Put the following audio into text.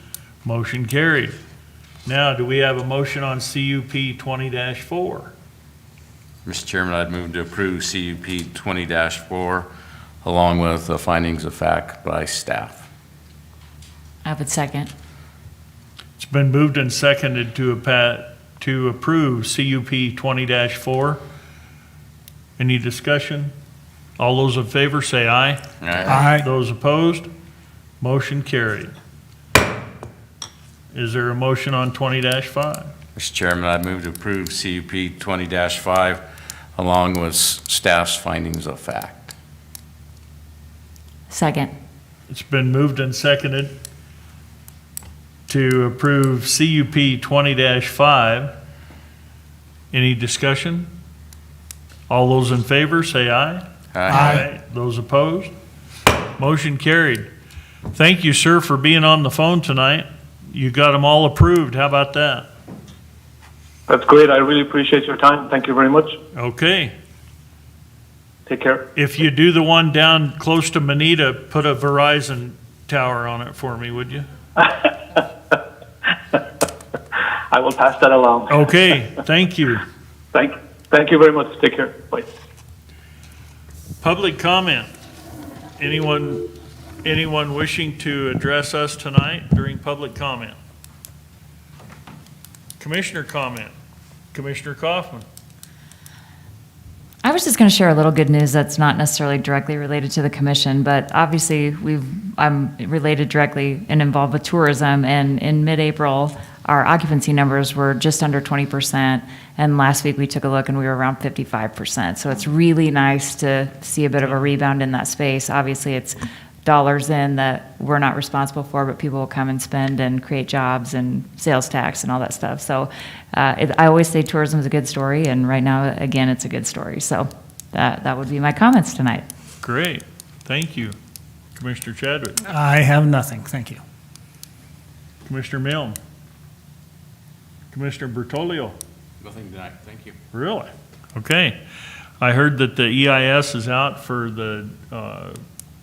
Motion carried. Now, do we have a motion on CUP 20-4? Mr. Chairman, I'd move to approve CUP 20-4 along with the findings of fact by staff. I would second. It's been moved and seconded to a pa- to approve CUP 20-4. Any discussion? All those in favor, say aye. Aye. Those opposed? Motion carried. Is there a motion on 20-5? Mr. Chairman, I'd move to approve CUP 20-5 along with s- staff's findings of fact. Second. It's been moved and seconded to approve CUP 20-5. Any discussion? All those in favor, say aye. Those opposed? Motion carried. Thank you, sir, for being on the phone tonight. You got them all approved. How about that? That's great. I really appreciate your time. Thank you very much. Okay. Take care. If you do the one down close to Manita, put a Verizon tower on it for me, would you? I will pass that along. Okay, thank you. Thank, thank you very much. Take care. Bye. Public comment. Anyone, anyone wishing to address us tonight during public comment? Commissioner comment. Commissioner Kaufman. I was just going to share a little good news that's not necessarily directly related to the commission, but obviously we've, I'm related directly and involved with tourism. And in mid-April, our occupancy numbers were just under 20%. And last week we took a look and we were around 55%. So it's really nice to see a bit of a rebound in that space. Obviously, it's dollars in that we're not responsible for, but people will come and spend and create jobs and sales tax and all that stuff. So uh, it, I always say tourism is a good story, and right now, again, it's a good story. So that, that would be my comments tonight. Great, thank you. Commissioner Chadwick. I have nothing, thank you. Commissioner Milne. Commissioner Bertolio. Nothing tonight, thank you. Really? Okay. I heard that the EIS is out for the, uh,